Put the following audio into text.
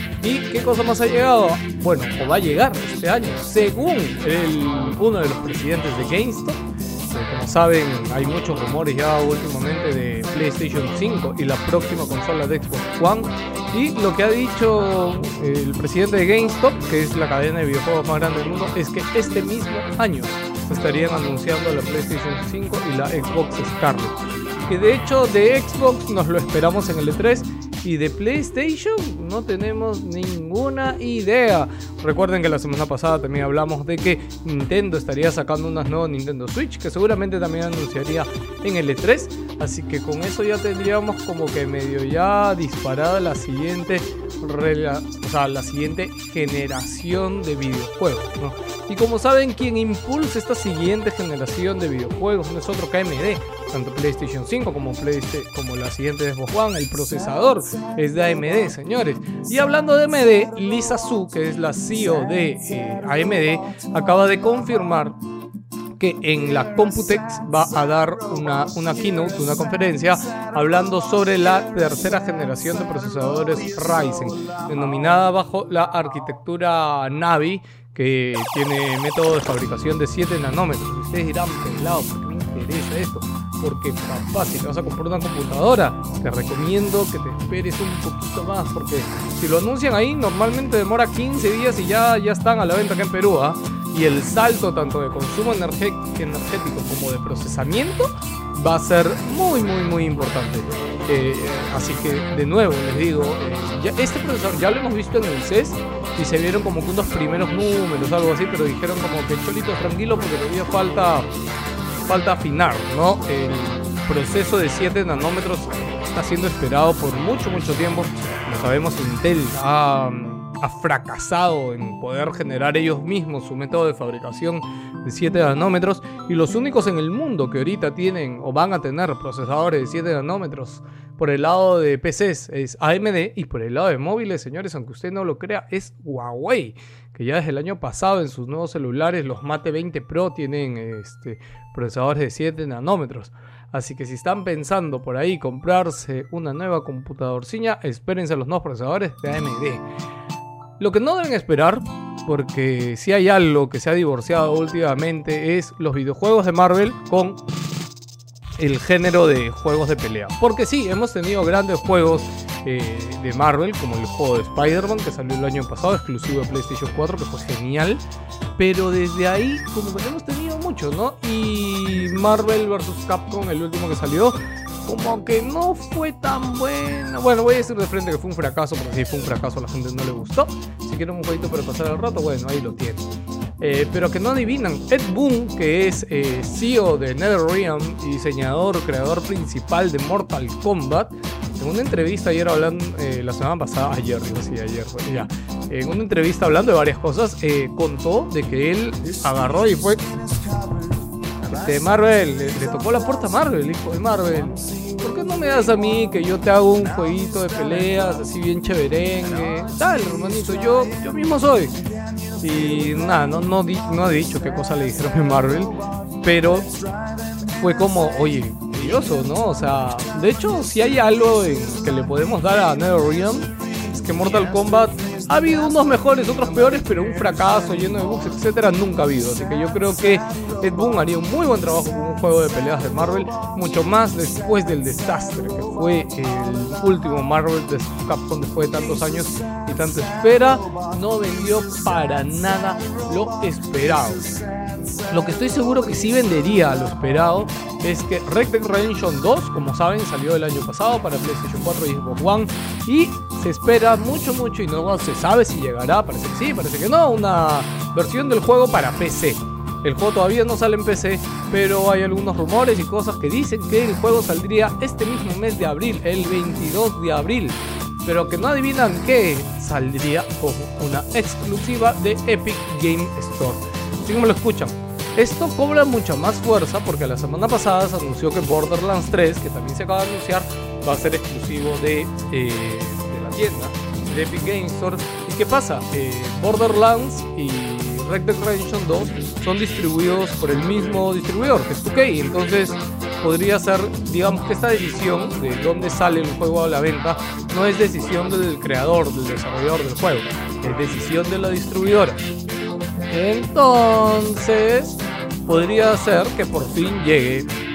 ¿Y qué cosa más ha llegado? Bueno, o va a llegar este año, según el, uno de los presidentes de GameStop. Eh, Como saben, hay muchos rumores ya últimamente de PlayStation 5 y la próxima consola de Xbox One. Y lo que ha dicho eh, el presidente de GameStop, que es la cadena de videojuegos más grande del mundo, es que este mismo año se estarían anunciando la PlayStation 5 y la Xbox Scarlet. Que de hecho de Xbox nos lo esperamos en el E3 y de PlayStation no tenemos ninguna idea. Recuerden que la semana pasada también hablamos de que Nintendo estaría sacando unas nuevas Nintendo Switch que seguramente también anunciaría en el E3. Así que con eso ya tendríamos como que medio ya disparada la siguiente, rela- o sea, la siguiente generación de videojuegos. ¿no? Y como saben, quien impulsa esta siguiente generación de videojuegos no es otro que AMD, tanto PlayStation 5 como, Playste- como la siguiente Xbox One, el procesador es de AMD, señores. Y hablando de AMD, Lisa Su, que es la CEO de eh, AMD, acaba de confirmar que en la Computex va a dar una, una keynote, una conferencia, hablando sobre la tercera generación de procesadores Ryzen, denominada bajo la arquitectura Navi, que tiene método de fabricación de 7 nanómetros. Y Ustedes dirán, pelado, ¿por qué me interesa esto? Porque papá, si te vas a comprar una computadora, te recomiendo que te esperes un poquito más, porque si lo anuncian ahí, normalmente demora 15 días y ya, ya están a la venta acá en Perú, ¿ah? y el salto tanto de consumo energe- energético como de procesamiento va a ser muy muy muy importante Eh, eh, así que de nuevo les digo eh, ya- este procesador ya lo hemos visto en el CES y se vieron como que unos primeros números algo así pero dijeron como que cholitos tranquilo porque todavía falta falta afinar, ¿no? El proceso de 7 nanómetros está siendo esperado por mucho, mucho tiempo. Como sabemos, Intel ha, ha fracasado en poder generar ellos mismos su método de fabricación de 7 nanómetros y los únicos en el mundo que ahorita tienen o van a tener procesadores de 7 nanómetros por el lado de PCs es AMD y por el lado de móviles, señores, aunque usted no lo crea, es Huawei, que ya desde el año pasado en sus nuevos celulares, los Mate 20 Pro tienen este, procesadores de 7 nanómetros. Así que si están pensando por ahí comprarse una nueva computadorcilla, espérense los nuevos procesadores de AMD. Lo que no deben esperar, porque si hay algo que se ha divorciado últimamente, es los videojuegos de Marvel con el género de juegos de pelea. Porque sí, hemos tenido grandes juegos eh, de Marvel, como el juego de Spider-Man que salió el año pasado, exclusivo de PlayStation 4, que fue genial. Pero desde ahí, como que no hemos tenido mucho, ¿no? Y Marvel vs. Capcom, el último que salió, como que no fue tan bueno. Bueno, voy a decir de frente que fue un fracaso, porque si fue un fracaso, a la gente no le gustó. Si quieren un jueguito para pasar el rato, bueno, ahí lo tienen. Eh, pero que no adivinan. Ed Boon, que es eh, CEO de NetherRealm y diseñador, creador principal de Mortal Kombat, en una entrevista ayer hablando, eh, la semana pasada, ayer, digo, sí, ayer, bueno, ya, en una entrevista hablando de varias cosas, eh, contó de que él agarró y fue este, Marvel, le, le tocó la puerta a Marvel, dijo, "Oye, Marvel, ¿por qué no me das a mí que yo te hago un jueguito de peleas así bien chéverengue? Dale, hermanito, yo, yo mismo soy. Y nada, no, no, di- no ha dicho qué cosa le dijeron en Marvel, pero fue como, oye, curioso, ¿no? O sea, de hecho, si hay algo en que le podemos dar a NetherRealm, es que Mortal Kombat ha habido unos mejores, otros peores, pero un fracaso lleno de bugs, etcétera, nunca ha habido. Así que yo creo que Ed Boon haría un muy buen trabajo con un juego de peleas de Marvel, mucho más después del desastre que fue el último Marvel de Capcom después de tantos años y tanta espera. No vendió para nada lo esperado. Lo que estoy seguro que sí vendería a lo esperado es que Red Dead Redemption 2, como saben, salió el año pasado para PlayStation 4 y Xbox One y se espera mucho, mucho y no se sabe si llegará, parece que sí, parece que no, una versión del juego para PC. El juego todavía no sale en PC, pero hay algunos rumores y cosas que dicen que el juego saldría este mismo mes de abril, el 22 de abril. Pero que no adivinan que saldría como una exclusiva de Epic Game Store. Así como lo escuchan. Esto cobra mucha más fuerza porque la semana pasada se anunció que Borderlands 3, que también se acaba de anunciar, va a ser exclusivo de, eh, de la tienda, de Epic Games Store. ¿Y qué pasa? Eh, Borderlands y Red Dead Redemption 2 son distribuidos por el mismo distribuidor, que es 2K. Entonces podría ser, digamos que esta decisión de dónde sale el juego a la venta no es decisión del creador, del desarrollador del juego, es decisión de la distribuidora. Entonces, podría ser que por fin llegue